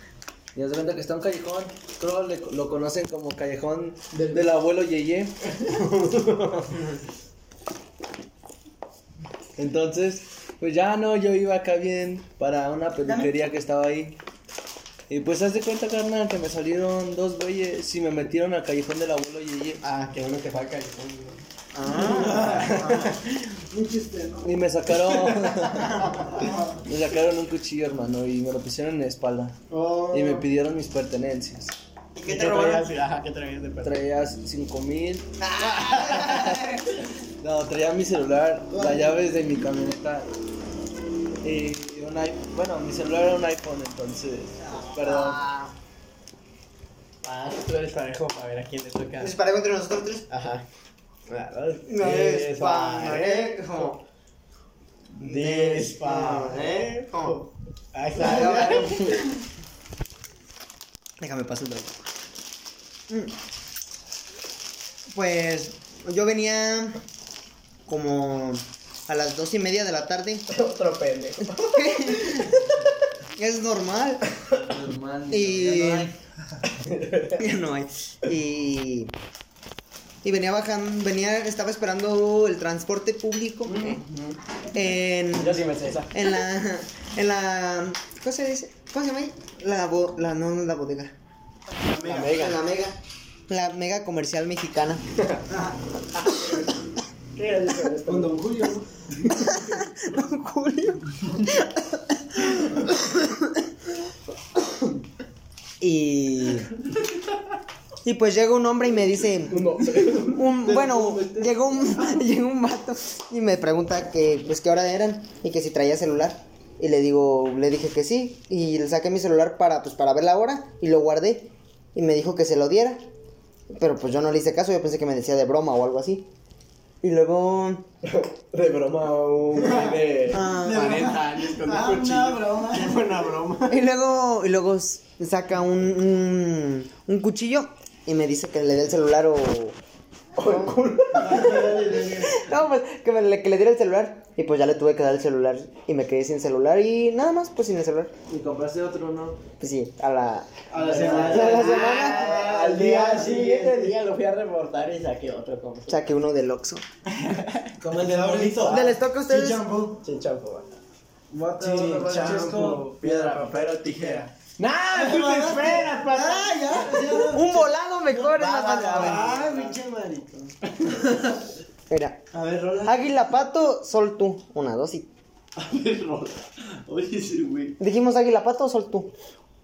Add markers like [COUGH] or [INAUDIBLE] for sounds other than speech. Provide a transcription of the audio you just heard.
Y haz de cuenta que está un callejón, creo le- lo conocen como callejón del, abuelo Yeye. Entonces, pues ya no, yo iba acá bien para una peluquería que estaba ahí. Y pues haz de cuenta, carnal, que me salieron dos güeyes y me metieron al callejón del abuelo Yeye. Ah, qué bueno que fue al callejón. güey. Ah. [LAUGHS] Un chiste, ¿no? Y me sacaron, [LAUGHS] me sacaron un cuchillo, hermano, y me lo pusieron en la espalda. Y me pidieron mis pertenencias. ¿Y qué te robaron? traías? Ajá, ¿qué traías de perro? Traías 5 mil. No, traía mi celular, las llaves de mi camioneta. Y un iPhone. Bueno, mi celular era un iPhone, entonces. [LAUGHS] pues, perdón. Ah, Ah, tú eres parejo para ver a quién le toca. Disparejo entre nosotros tres. Eh, Ajá. Disparejo. [LAUGHS] Disparejo. Ahí Ah, ya, está. ya. Déjame pasar el trago. Mm. Pues yo venía como a las dos y media de la tarde. [LAUGHS] Otro pendejo. Es normal. Normal. Y- ya no hay. [LAUGHS] Ya no hay. Y. Y venía bajando, venía, estaba esperando el transporte público eh, en, Yo sí me sé esa. en la, en la, ¿cómo se dice? ¿Cómo se llama? ahí? La, bo- la, no, no es la bodega. La En mega. La mega. La mega comercial mexicana. [LAUGHS] [LAUGHS] Con Don Julio. Don Julio. y. Y pues llega un hombre y me dice. Un, bueno, llegó un, [LAUGHS] llegó un vato y me pregunta que, pues, qué hora eran y que si traía celular. Y le digo, le dije que sí. Y le saqué mi celular para, pues, para ver la hora y lo guardé. Y me dijo que se lo diera. Pero pues yo no le hice caso, yo pensé que me decía de broma o algo así. Y luego. De broma, un güey de Ah. 40 años con Ah, un una cuchillo. broma. [LAUGHS] Fue una broma. Y luego, y luego s- saca un, un, un cuchillo y me dice que le dé el celular o... O el culo. No, pues que, me le, que le diera el celular. Y pues ya le tuve que dar el celular y me quedé sin celular y nada más, pues sin el celular. Y compraste otro, ¿no? Pues sí, a la... A la A semana. la la semana. semana. Al día siguiente día lo fui a reportar y saqué otro como. Saqué uno del Oxxo. Como el de abuelito. ¿Del stock que ustedes? Chin champú. Sin champú. Chin Chesco. champú. Piedra, papel o tijera. ¡Nah! Ah, ¡Tú te esperas, para! Ah, ya. ya, ya. Un volado mejor es más fácil. Ah, pinche marico. Mira, A ver, [LAUGHS] Rola. águila, pato, sol tú. Una, dos y... Oye, sí, güey. Dijimos águila, pato, sol tú.